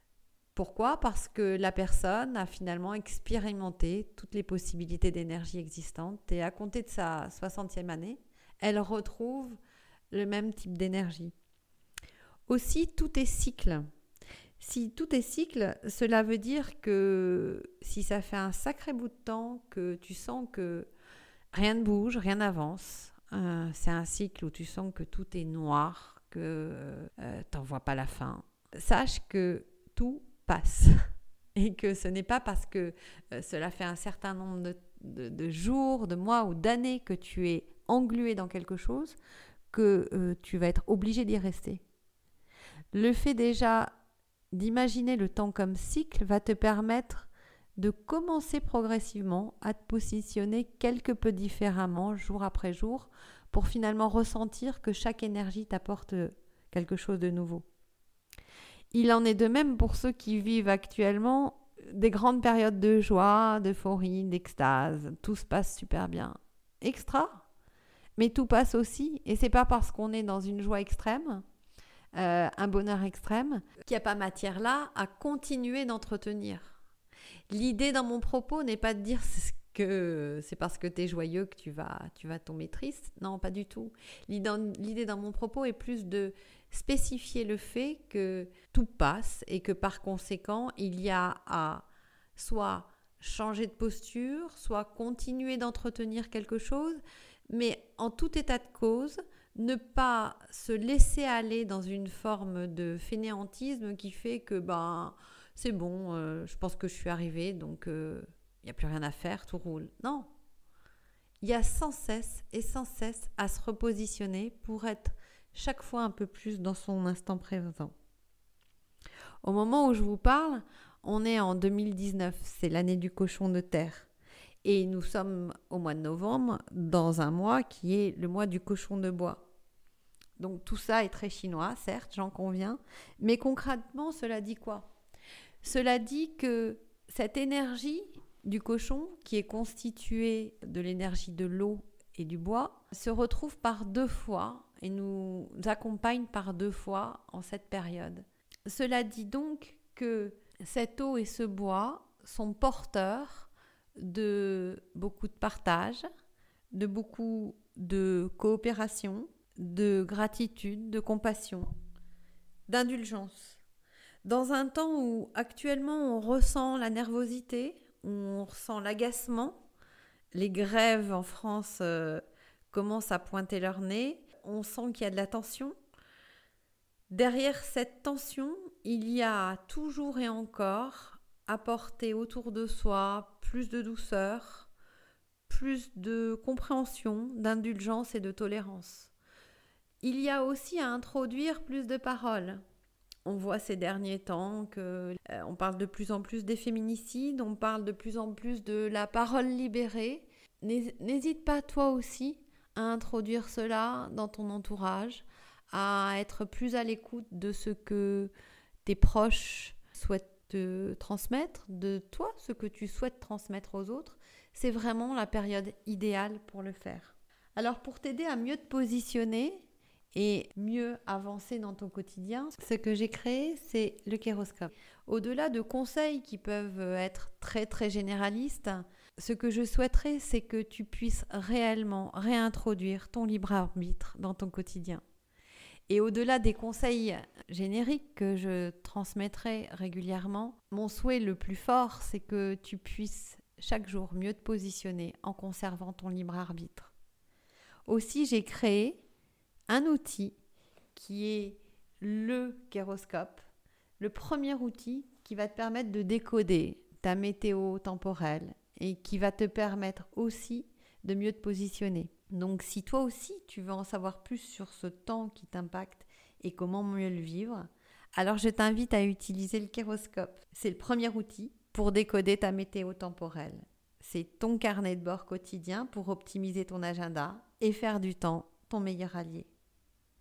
Pourquoi? Parce que la personne a finalement expérimenté toutes les possibilités d'énergie existantes et à compter de sa 60e année, elle retrouve le même type d'énergie. Aussi, tout est cycle. Si tout est cycle, cela veut dire que si ça fait un sacré bout de temps que tu sens que rien ne bouge, rien n'avance, euh, c'est un cycle où tu sens que tout est noir, que euh, tu n'en vois pas la fin, sache que tout passe. Et que ce n'est pas parce que euh, cela fait un certain nombre de, jours, de mois ou d'années que tu es englué dans quelque chose que euh, tu vas être obligé d'y rester. Le fait déjà d'imaginer le temps comme cycle va te permettre de commencer progressivement à te positionner quelque peu différemment jour après jour pour finalement ressentir que chaque énergie t'apporte quelque chose de nouveau. Il en est de même pour ceux qui vivent actuellement des grandes périodes de joie, d'euphorie, d'extase. Tout se passe super bien. Extra. Mais tout passe aussi. Et c'est pas parce qu'on est dans une joie extrême, euh, un bonheur extrême, qu'il n'y a pas matière là à continuer d'entretenir. L'idée dans mon propos n'est pas de dire que c'est parce que tu es joyeux que tu vas, tu vas tomber triste. Non, pas du tout. L'idée dans mon propos est plus de spécifier le fait que tout passe et que par conséquent, il y a à soit changer de posture, soit continuer d'entretenir quelque chose, mais en tout état de cause, ne pas se laisser aller dans une forme de fainéantisme qui fait que ben c'est bon, euh, je pense que je suis arrivée, donc euh, il n'y a plus rien à faire, tout roule. Non. Il y a sans cesse et sans cesse à se repositionner pour être chaque fois un peu plus dans son instant présent. Au moment où je vous parle, on est en 2019, c'est l'année du cochon de terre. Et nous sommes au mois de novembre, dans un mois qui est le mois du cochon de bois. Donc tout ça est très chinois, certes, j'en conviens, mais concrètement, cela dit quoi? Cela dit que cette énergie du cochon, qui est constituée de l'énergie de l'eau et du bois, se retrouve par deux fois et nous accompagne par deux fois en cette période. Cela dit donc que cette eau et ce bois sont porteurs de beaucoup de partage, de beaucoup de coopération, de gratitude, de compassion, d'indulgence. Dans un temps où actuellement on ressent la nervosité, on ressent l'agacement, les grèves en France euh, commencent à pointer leur nez, on sent qu'il y a de la tension. Derrière cette tension, il y a toujours et encore apporter autour de soi plus de douceur, plus de compréhension, d'indulgence et de tolérance. Il y a aussi à introduire plus de paroles. On voit ces derniers temps que euh, on parle de plus en plus des féminicides, on parle de plus en plus de la parole libérée. N'hésite pas toi aussi à introduire cela dans ton entourage, à être plus à l'écoute de ce que tes proches souhaitent te transmettre, de toi, ce que tu souhaites transmettre aux autres. C'est vraiment la période idéale pour le faire. Alors pour t'aider à mieux te positionner, et mieux avancer dans ton quotidien, ce que j'ai créé, c'est le kéroscope. Au-delà de conseils qui peuvent être très très généralistes, ce que je souhaiterais, c'est que tu puisses réellement réintroduire ton libre arbitre dans ton quotidien. Et au-delà des conseils génériques que je transmettrai régulièrement, mon souhait le plus fort, c'est que tu puisses chaque jour mieux te positionner en conservant ton libre arbitre. Aussi, j'ai créé un outil qui est le kéroscope, le premier outil qui va te permettre de décoder ta météo temporelle et qui va te permettre aussi de mieux te positionner. Donc si toi aussi tu veux en savoir plus sur ce temps qui t'impacte et comment mieux le vivre, alors je t'invite à utiliser le kéroscope. C'est le premier outil pour décoder ta météo temporelle. C'est ton carnet de bord quotidien pour optimiser ton agenda et faire du temps ton meilleur allié.